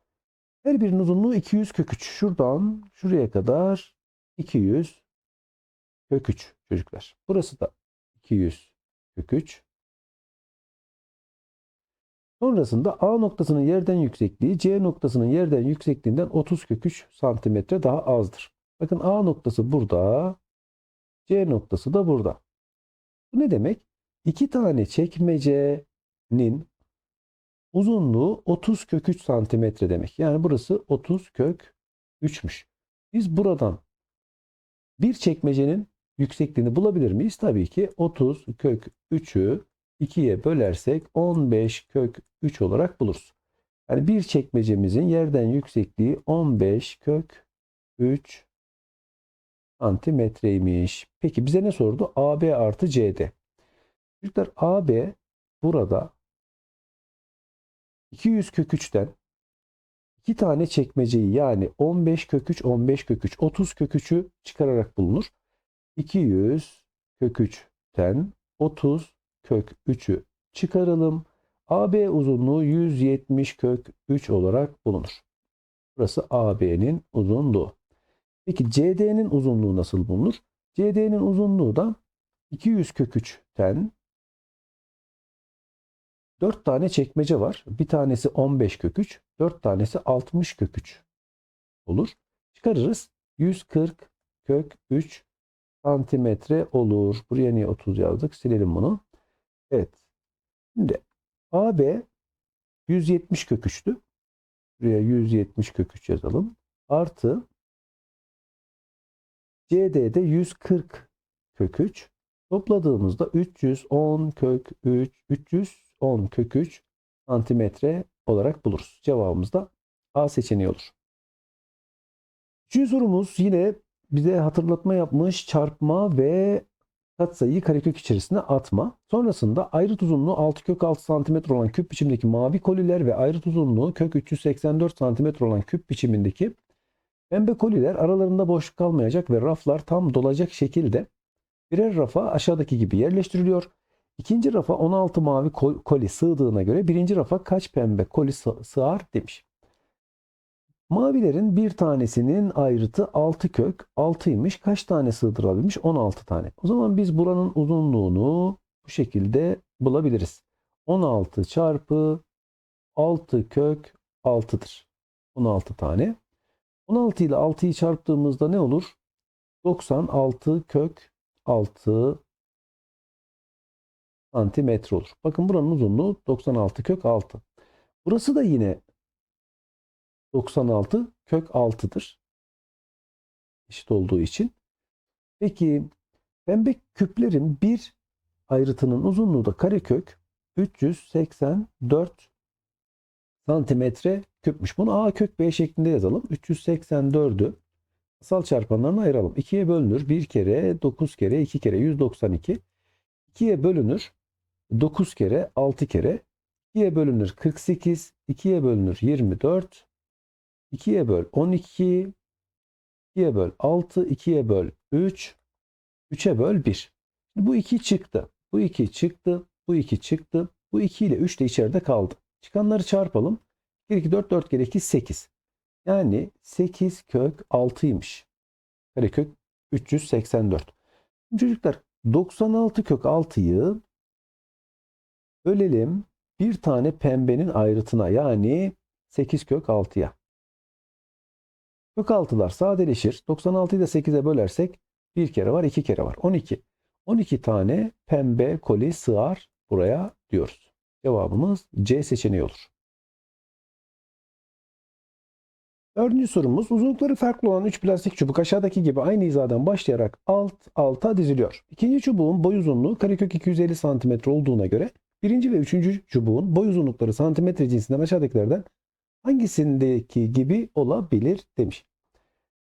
Her birinin uzunluğu 200 kök 3. Şuradan şuraya kadar 200 kök 3 çocuklar. Burası da 200 kök 3. Sonrasında A noktasının yerden yüksekliği C noktasının yerden yüksekliğinden 30 kök 3 santimetre daha azdır. Bakın A noktası burada. C noktası da burada. Bu ne demek? İki tane çekmecenin uzunluğu 30 kök 3 santimetre demek. Yani burası 30 kök 3'müş. Biz buradan bir çekmecenin yüksekliğini bulabilir miyiz? Tabii ki 30 kök 3'ü 2'ye bölersek 15 kök 3 olarak buluruz. Yani bir çekmecemizin yerden yüksekliği 15 kök 3 santimetreymiş. Peki bize ne sordu? AB artı CD. Çocuklar AB burada 200 kök 3'ten iki tane çekmeceyi yani 15 kök 3, 15 kök 3, 30 kök 3'ü çıkararak bulunur. 200 kök 3'ten 30 kök 3'ü çıkaralım. AB uzunluğu 170 kök 3 olarak bulunur. Burası AB'nin uzunluğu. Peki CD'nin uzunluğu nasıl bulunur? CD'nin uzunluğu da 200 kök 3'ten 4 tane çekmece var. Bir tanesi 15 kök 3, 4 tanesi 60 kök 3 olur. Çıkarırız. 140 kök 3 santimetre olur. Buraya niye 30 yazdık? Silelim bunu. Evet. Şimdi AB 170 kök 3'tü. Buraya 170 kök 3 yazalım. Artı CD'de 140 kök 3. Topladığımızda 310 kök 3, 310 kök 3 santimetre olarak buluruz. Cevabımız da A seçeneği olur. Üçüncü sorumuz yine bize hatırlatma yapmış çarpma ve katsayıyı karekök içerisine atma. Sonrasında ayrıt uzunluğu 6 kök 6 cm olan küp biçimdeki mavi koliler ve ayrıt uzunluğu kök 384 cm olan küp biçimindeki pembe koliler aralarında boşluk kalmayacak ve raflar tam dolacak şekilde birer rafa aşağıdaki gibi yerleştiriliyor. İkinci rafa 16 mavi koli sığdığına göre birinci rafa kaç pembe koli sığar demiş. Mavilerin bir tanesinin ayrıtı 6 kök 6'ymış. Kaç tane sığdırabilmiş? 16 tane. O zaman biz buranın uzunluğunu bu şekilde bulabiliriz. 16 çarpı 6 kök 6'dır. 16 tane. 16 ile 6'yı çarptığımızda ne olur? 96 kök 6 santimetre olur. Bakın buranın uzunluğu 96 kök 6. Burası da yine 96 kök 6'dır. Eşit olduğu için. Peki pembe küplerin bir ayrıtının uzunluğu da karekök 384 santimetre küpmüş. Bunu A kök B şeklinde yazalım. 384'ü asal çarpanlarına ayıralım. 2'ye bölünür. 1 kere, 9 kere, 2 kere 192. 2'ye bölünür. 9 kere, 6 kere. 2'ye bölünür 48. 2'ye bölünür 24. 2'ye böl 12. 2'ye böl 6. 2'ye böl 3. 3'e böl 1. Bu 2 çıktı. Bu 2 çıktı. Bu 2 çıktı. Bu 2 ile 3 de içeride kaldı. Çıkanları çarpalım. 1, 2, 4, 4 kere 2, 8. Yani 8 kök 6'ymış. Karekök 384. Çocuklar 96 kök 6'yı bölelim bir tane pembenin ayrıtına yani 8 kök 6'ya. Kök 6'lar sadeleşir. 96'yı da 8'e bölersek bir kere var, iki kere var. 12. 12 tane pembe koli sığar buraya diyoruz. Cevabımız C seçeneği olur. Dördüncü sorumuz uzunlukları farklı olan 3 plastik çubuk aşağıdaki gibi aynı hizadan başlayarak alt alta diziliyor. İkinci çubuğun boy uzunluğu karekök 250 cm olduğuna göre birinci ve üçüncü çubuğun boy uzunlukları santimetre cinsinden aşağıdakilerden hangisindeki gibi olabilir demiş.